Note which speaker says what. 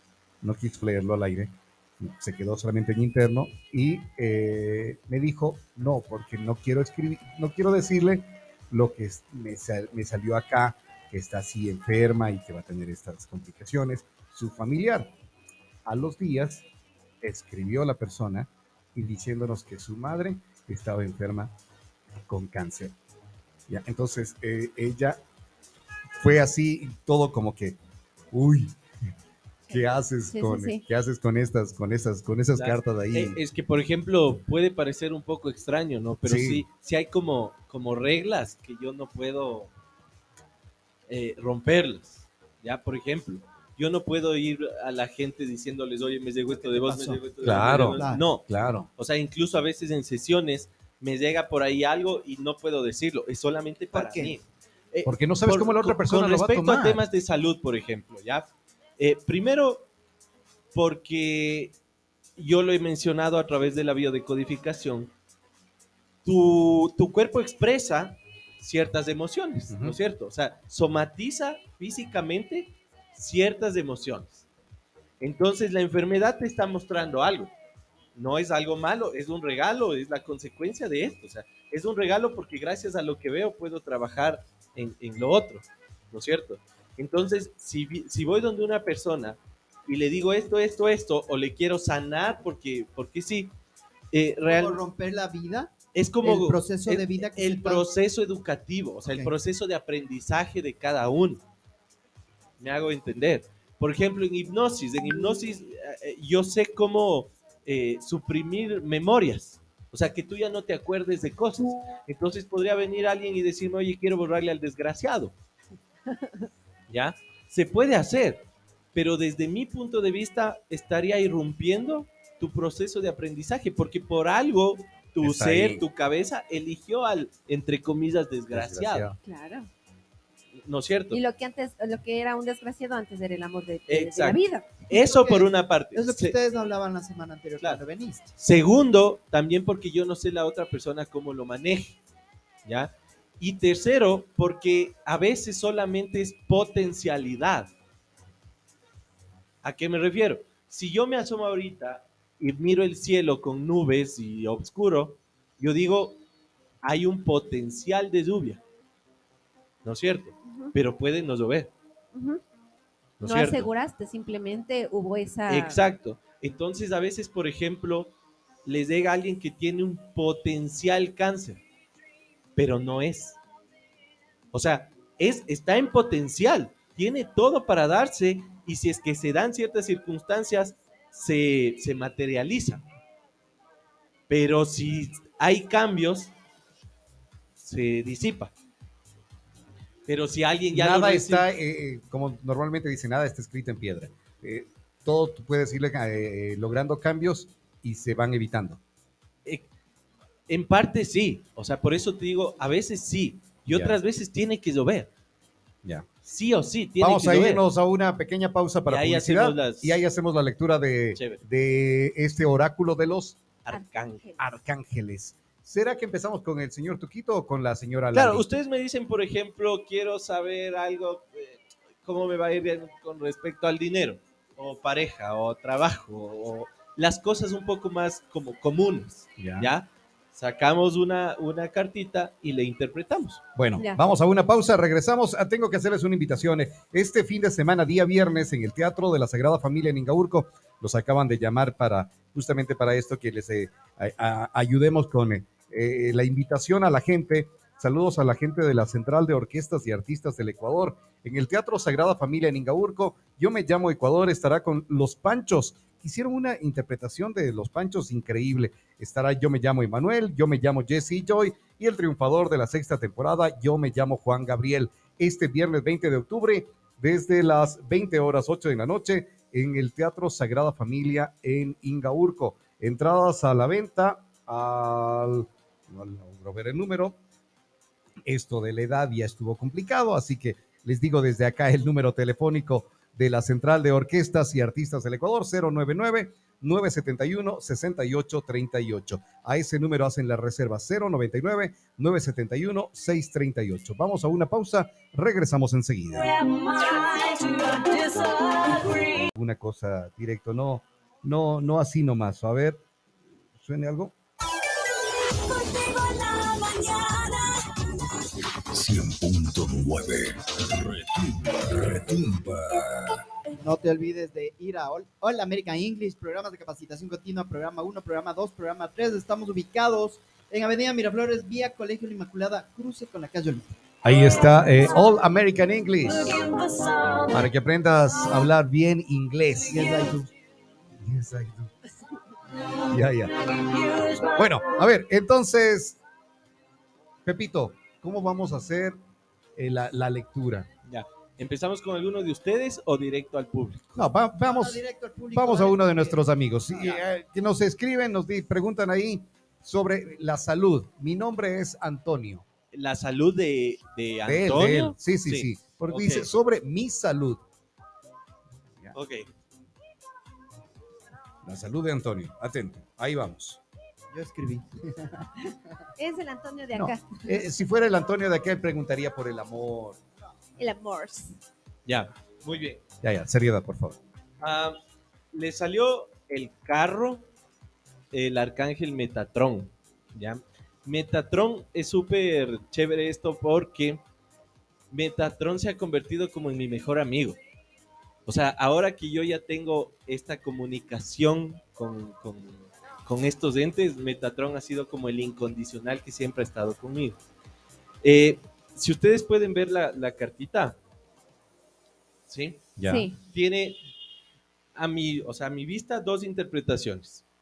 Speaker 1: no quiso leerlo al aire, se quedó solamente en interno y eh, me dijo, no, porque no quiero escribir, no quiero decirle lo que me, sal- me salió acá, que está así enferma y que va a tener estas complicaciones, su familiar. A los días escribió la persona y diciéndonos que su madre estaba enferma con cáncer. ¿ya? Entonces eh, ella fue así, todo como que, uy, ¿qué haces
Speaker 2: Sí,
Speaker 1: con,
Speaker 2: sí.
Speaker 1: ¿qué haces con estas, con esas, con esas cartas de ahí?
Speaker 3: Eh, Es que, por ejemplo, puede parecer un poco extraño, ¿no? Pero
Speaker 1: Sí.
Speaker 3: sí, sí, hay como, como reglas que yo no puedo eh, romperlas. Ya, por ejemplo, yo no puedo ir a la gente diciéndoles, oye, me llegó esto de vos, me llegó esto de
Speaker 1: Claro.
Speaker 3: vos.
Speaker 4: Claro.
Speaker 3: No,
Speaker 1: Claro.
Speaker 3: o sea, incluso a veces en sesiones me llega por ahí algo y no puedo decirlo, es solamente
Speaker 4: ¿Por
Speaker 3: para
Speaker 4: qué?
Speaker 3: mí. Eh,
Speaker 1: Porque no sabes
Speaker 3: por-
Speaker 1: cómo la otra
Speaker 3: con-
Speaker 1: persona
Speaker 3: con
Speaker 1: lo va a
Speaker 3: respecto
Speaker 1: tomar.
Speaker 3: temas de salud, por ejemplo, ¿ya? Eh, primero, porque yo lo he mencionado a través de la biodecodificación, tu, tu cuerpo expresa ciertas emociones, ¿no
Speaker 1: Ujú.
Speaker 3: es cierto? O sea, somatiza físicamente ciertas emociones. Entonces, la enfermedad te está mostrando algo. No es algo malo, es un regalo, es la consecuencia de esto. O sea, es un regalo porque gracias a lo que veo puedo trabajar en, en lo otro, ¿no es cierto? Entonces, si, si voy donde una persona y le digo esto, esto, esto, o le quiero sanar porque, porque sí, eh,
Speaker 4: ¿Cómo
Speaker 3: real,
Speaker 4: romper la vida?
Speaker 3: es como
Speaker 4: el proceso
Speaker 3: el-
Speaker 4: de vida que
Speaker 3: el proceso educativo, o sea, el proceso de aprendizaje de cada uno. Me hago entender. Por ejemplo, en hipnosis, en hipnosis eh, eh, yo sé cómo eh, suprimir memorias. O sea, que tú ya no te acuerdes de cosas. Entonces podría venir alguien y decirme, oye, quiero borrarle al desgraciado. ¿Ya? Se puede hacer, pero desde mi punto de vista estaría irrumpiendo tu proceso de aprendizaje, porque por algo tu
Speaker 1: Está
Speaker 3: ser,
Speaker 1: ahí.
Speaker 3: tu cabeza eligió al, entre comillas, desgraciado.
Speaker 2: Claro.
Speaker 3: ¿No es cierto?
Speaker 2: Y lo que antes, lo que era un desgraciado antes era el amor de, de- de la vida.
Speaker 3: Eso por una parte.
Speaker 4: Es lo que
Speaker 3: Se-
Speaker 4: ustedes hablaban la semana anterior
Speaker 3: Claro.
Speaker 4: cuando veniste.
Speaker 3: Segundo, también porque yo no sé la otra persona cómo lo maneje, ¿ya? Y tercero, porque a veces solamente es potencialidad. ¿A qué me refiero? Si yo me asomo ahorita y miro el cielo con nubes y oscuro, yo digo, hay un potencial de lluvia, ¿no es cierto? Pero puede no llover. ¿no
Speaker 2: aseguraste, simplemente hubo esa...
Speaker 3: Exacto. Entonces, a veces, por ejemplo, les llega alguien que tiene un potencial cáncer, pero no es. O sea, es, está en potencial, tiene todo para darse y si es que se dan ciertas circunstancias, se, se materializa. Pero si hay cambios, se disipa. Pero si alguien ya
Speaker 1: nada está, eh, eh, como normalmente dice, nada está escrito en piedra. Eh, todo tú puedes eh, eh, logrando cambios y se van evitando.
Speaker 3: En parte sí, o sea, por eso te digo, a veces sí, y otras veces tiene que llover,
Speaker 1: Ya.
Speaker 3: sí o sí, tiene
Speaker 1: Vamos
Speaker 3: que
Speaker 1: a
Speaker 3: llover.
Speaker 1: irnos a una pequeña pausa para
Speaker 3: Y
Speaker 1: publicidad
Speaker 3: las-
Speaker 1: y ahí hacemos la lectura de, de este oráculo de los
Speaker 3: Arcángel.
Speaker 1: arcángeles. ¿Será que empezamos con el señor Tuquito o con la señora
Speaker 3: Claro,
Speaker 1: Lali?
Speaker 3: ustedes me dicen, por ejemplo, quiero saber algo, eh, cómo me va a ir bien con respecto al dinero, o pareja, o trabajo, o las cosas un poco más como comunes,
Speaker 1: Ya.
Speaker 3: ¿ya? Sacamos una, una cartita y le interpretamos.
Speaker 1: Bueno,
Speaker 2: Ya.
Speaker 1: vamos a una pausa, regresamos. Ah, tengo que hacerles una invitación. Este fin de semana, día viernes, en el Teatro de la Sagrada Familia en Ingaurco, los acaban de llamar para justamente para esto, que les eh, a- a- ayudemos con eh, eh, la invitación a la gente. Saludos a la gente de la Central de Orquestas y Artistas del Ecuador. En el Teatro Sagrada Familia en Ingaurco, yo me llamo Ecuador, estará con Los Panchos. Hicieron una interpretación de Los Panchos increíble. Estará Yo me llamo Emanuel, Yo me llamo Jesse Joy y el triunfador de la sexta temporada, Yo me llamo Juan Gabriel. Este viernes 20 de octubre, desde las 20 horas 8 de la noche, en el Teatro Sagrada Familia en Ingaurco. Entradas a la venta al... No logro ver el número. Esto de la edad ya estuvo complicado, así que les digo desde acá el número telefónico de la Central de Orquestas y Artistas del Ecuador, 099 971 6838. A ese número hacen la reserva 099 971 638. Vamos a una pausa, regresamos enseguida. Una cosa directo, no, no, no así nomás. A ver, ¿suene algo?
Speaker 5: 100.9. Retumba, retumba.
Speaker 4: No te olvides de ir a All, All American English, programas de capacitación continua, programa 1, programa 2, programa 3. Estamos ubicados en Avenida Miraflores, vía Colegio La Inmaculada, cruce con la calle Olímpica.
Speaker 1: Ahí está eh, All American English. Para que aprendas a hablar bien inglés.
Speaker 4: Yes, I do.
Speaker 1: Yes, I do. Ya, ya. Bueno, a ver, entonces, Pepito, ¿cómo vamos a hacer eh, la, la lectura?
Speaker 3: Ya. ¿Empezamos con alguno de ustedes o directo al público?
Speaker 1: No, va- vamos,
Speaker 4: directo al público,
Speaker 1: vamos a uno de nuestros amigos sí, eh, que nos escriben, nos di- preguntan ahí sobre la salud. Mi nombre es Antonio.
Speaker 3: La salud de, de
Speaker 1: De él,
Speaker 3: Antonio.
Speaker 1: de él. Sí, sí, sí. Porque dice sobre mi salud.
Speaker 3: Ok.
Speaker 1: La salud de Antonio. Atento. Ahí vamos.
Speaker 4: Yo escribí.
Speaker 2: Es el Antonio de
Speaker 1: No.
Speaker 2: acá,
Speaker 1: Eh, si fuera el Antonio de acá, él preguntaría por el amor.
Speaker 2: el amor.
Speaker 3: Ya. Muy bien.
Speaker 1: Ya, ya, seriedad, por favor.
Speaker 3: Ah, le salió el carro, el arcángel Metatron, ¿ya? Metatron es súper chévere esto porque Metatron se ha convertido como en mi mejor amigo. O sea, ahora que yo ya tengo esta comunicación con, con- con estos entes, Metatron ha sido como el incondicional que siempre ha estado conmigo. Eh, si ustedes pueden ver la, la cartita, ¿sí?
Speaker 1: Ya.
Speaker 2: Sí.
Speaker 3: Tiene a mi, o sea, a mi vista dos interpretaciones.